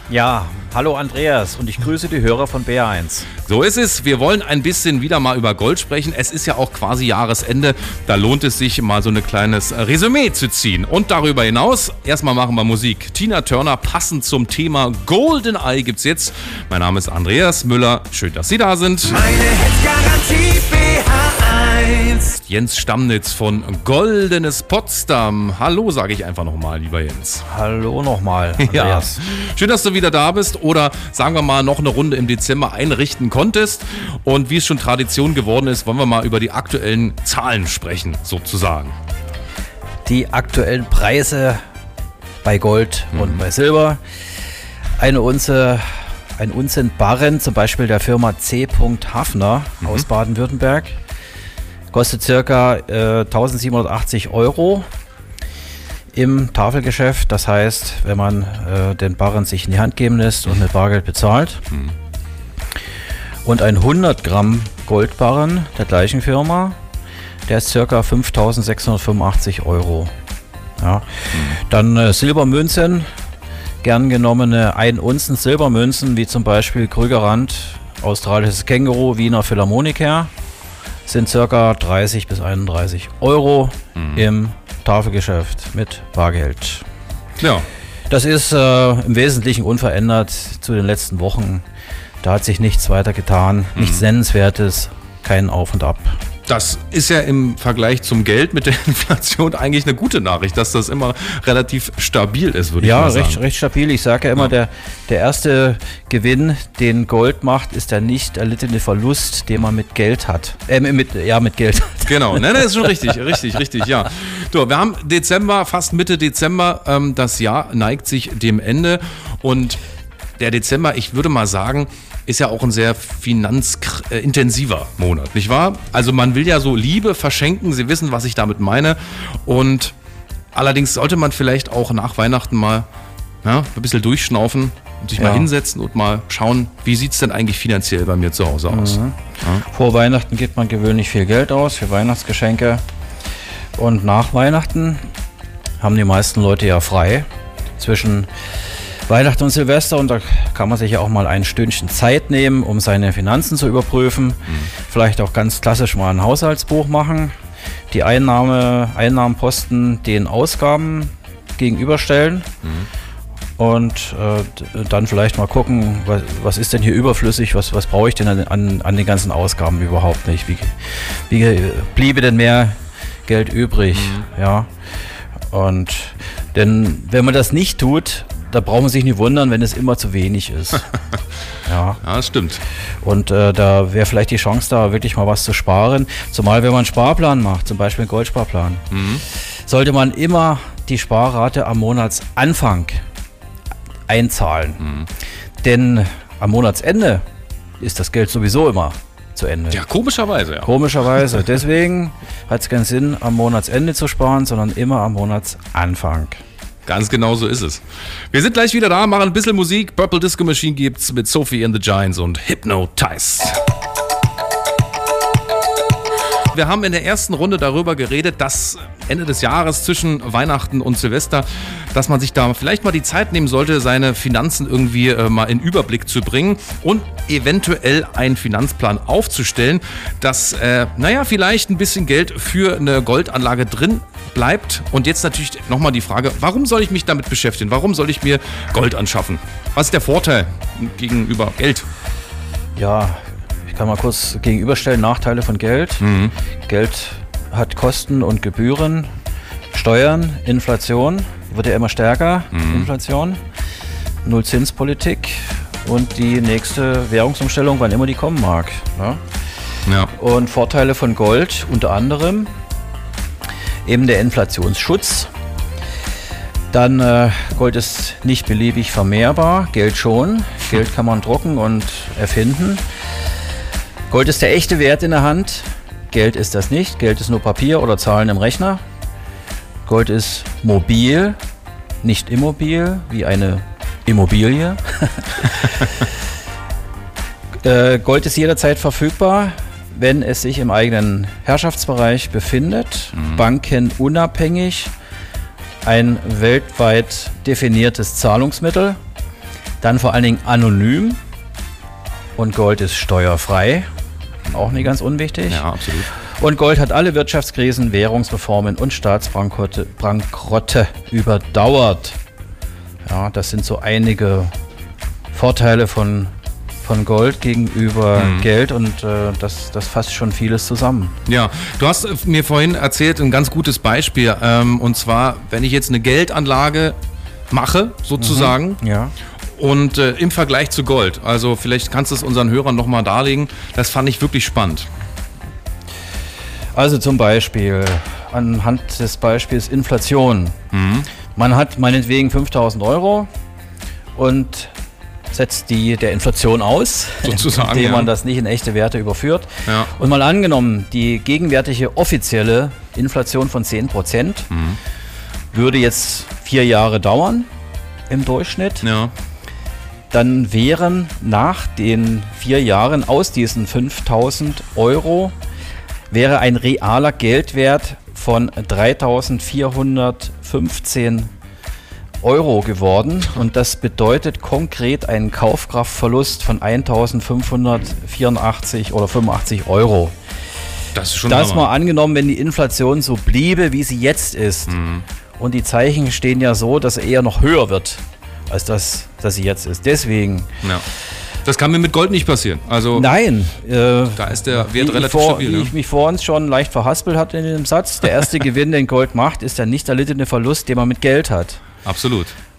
Ja, hallo Andreas und ich grüße die Hörer von BR1. So ist es. Wir wollen ein bisschen wieder mal über Gold sprechen. Es ist ja auch quasi Jahresende. Da lohnt es sich mal so ein kleines Resümee zu ziehen. Und darüber hinaus, erstmal machen wir Musik. Tina Turner passend zum Thema Golden Eye gibt's jetzt. Mein Name ist Andreas Müller. Schön, dass Sie da sind. Meine Hits BH1. Jens Stammnitz von Goldenes Potsdam. Hallo, sage ich einfach nochmal, lieber Jens. Hallo nochmal, Ja, schön, dass du wieder da bist oder sagen wir mal noch eine Runde im Dezember einrichten konntest. Und wie es schon Tradition geworden ist, wollen wir mal über die aktuellen Zahlen sprechen, sozusagen. Die aktuellen Preise bei Gold und bei Silber. Eine Unze, ein Unze Barren, zum Beispiel der Firma C. Hafner aus Baden-Württemberg, kostet circa äh, 1780 Euro im Tafelgeschäft. Das heißt, wenn man äh, den Barren sich in die Hand geben lässt und mit Bargeld bezahlt. Und ein 100 Gramm Goldbarren der gleichen Firma, der ist circa 5685 Euro. Ja. Dann äh, Silbermünzen, gern genommene 1 Unzen Silbermünzen, wie zum Beispiel Krügerrand, australisches Känguru, Wiener Philharmoniker, sind circa 30 bis 31 Euro im Tafelgeschäft mit Bargeld. Ja, Das ist äh, im Wesentlichen unverändert zu den letzten Wochen. Da hat sich nichts weiter getan, nichts Nennenswertes, kein Auf und Ab. Das ist ja im Vergleich zum Geld mit der Inflation eigentlich eine gute Nachricht, dass das immer relativ stabil ist, würde ich Ja, mal sagen. recht, recht stabil. Ich sage ja immer, der, der erste Gewinn, den Gold macht, ist der nicht erlittene Verlust, den man mit Geld hat. Äh, mit, ja, mit Geld hat. Genau, ne, das ist schon richtig, richtig, richtig, ja. So, wir haben Dezember, fast Mitte Dezember, ähm, das Jahr neigt sich dem Ende und der Dezember, ich würde mal sagen, ist ja auch ein sehr finanzintensiver Monat, nicht wahr? Also man will ja so Liebe verschenken, Sie wissen, was ich damit meine und allerdings sollte man vielleicht auch nach Weihnachten mal ja, ein bisschen durchschnaufen und sich mal Ja. hinsetzen und mal schauen, wie sieht es denn eigentlich finanziell bei mir zu Hause aus? Vor Weihnachten gibt man gewöhnlich viel Geld aus für Weihnachtsgeschenke. Und nach Weihnachten haben die meisten Leute ja frei zwischen Weihnachten und Silvester. Und da kann man sich ja auch mal ein Stündchen Zeit nehmen, um seine Finanzen zu überprüfen. Vielleicht auch ganz klassisch mal ein Haushaltsbuch machen. Die Einnahme, Einnahmenposten den Ausgaben gegenüberstellen. Und äh, dann vielleicht mal gucken, was, was ist denn hier überflüssig, was, was brauche ich denn an, an, an den ganzen Ausgaben überhaupt nicht? Wie, wie bliebe denn mehr Geld übrig? Ja. Und denn wenn man das nicht tut, da braucht man sich nicht wundern, wenn es immer zu wenig ist. ja. Ja, das stimmt. Und äh, da wäre vielleicht die Chance da, wirklich mal was zu sparen. Zumal wenn man einen Sparplan macht, zum Beispiel einen Goldsparplan, sollte man immer die Sparrate am Monatsanfang einzahlen. Denn am Monatsende ist das Geld sowieso immer zu Ende. Ja, komischerweise, ja. Komischerweise. Deswegen hat es keinen Sinn, am Monatsende zu sparen, sondern immer am Monatsanfang. Ganz genau so ist es. Wir sind gleich wieder da, machen ein bisschen Musik. Purple Disco Machine gibt's mit Sophie and the Giants und Hypnotize. Wir haben in der ersten Runde darüber geredet, dass Ende des Jahres zwischen Weihnachten und Silvester, dass man sich da vielleicht mal die Zeit nehmen sollte, seine Finanzen irgendwie äh, mal in Überblick zu bringen und eventuell einen Finanzplan aufzustellen, dass, äh, naja, vielleicht ein bisschen Geld für eine Goldanlage drin bleibt. Und jetzt natürlich nochmal die Frage, warum soll ich mich damit beschäftigen? Warum soll ich mir Gold anschaffen? Was ist der Vorteil gegenüber Geld? Ja, ich kann mal kurz gegenüberstellen, Nachteile von Geld. Geld hat Kosten und Gebühren, Steuern, Inflation, wird ja immer stärker, Inflation, Nullzinspolitik und die nächste Währungsumstellung, wann immer die kommen mag. Ja? Ja. Und Vorteile von Gold unter anderem eben der Inflationsschutz. Dann äh, Gold ist nicht beliebig vermehrbar, Geld schon. Geld kann man drucken und erfinden. Gold ist der echte Wert in der Hand. Geld ist das nicht. Geld ist nur Papier oder Zahlen im Rechner. Gold ist mobil, nicht immobil, wie eine Immobilie. Äh, Gold ist jederzeit verfügbar, wenn es sich im eigenen Herrschaftsbereich befindet, bankenunabhängig, ein weltweit definiertes Zahlungsmittel, dann vor allen Dingen anonym und Gold ist steuerfrei, auch nicht ganz unwichtig. Ja, absolut. Und Gold hat alle Wirtschaftskrisen, Währungsreformen und Staatsbankrotte Bankrotte überdauert. Ja, das sind so einige Vorteile von, von Gold gegenüber Geld und äh, das, das fasst schon vieles zusammen. Ja, du hast äh, mir vorhin erzählt, ein ganz gutes Beispiel. Ähm, und zwar, wenn ich jetzt eine Geldanlage mache, sozusagen, Ja. und äh, im Vergleich zu Gold. Also vielleicht kannst du es unseren Hörern nochmal darlegen. Das fand ich wirklich spannend. Also zum Beispiel anhand des Beispiels Inflation. Man hat meinetwegen 5000 Euro und setzt die der Inflation aus, Sozusagen, indem ja. man das nicht in echte Werte überführt. Ja. Und mal angenommen, die gegenwärtige offizielle Inflation von 10% würde jetzt vier Jahre dauern im Durchschnitt. Ja. Dann wären nach den vier Jahren aus diesen 5000 Euro wäre ein realer Geldwert von 3415 Euro geworden und das bedeutet konkret einen Kaufkraftverlust von 1584 oder 85 Euro. Das ist schon Das mal angenommen, wenn die Inflation so bliebe, wie sie jetzt ist. Mhm. Und die Zeichen stehen ja so, dass er eher noch höher wird, als das, dass sie jetzt ist. Deswegen, Ja. Das kann mir mit Gold nicht passieren. Also nein. Äh, da ist der Wert relativ vor, stabil. wie Ne? ich mich vor uns schon leicht verhaspelt hatte in dem Satz, der erste Gewinn, den Gold macht, ist der nicht erlittene Verlust, den man mit Geld hat. Absolut.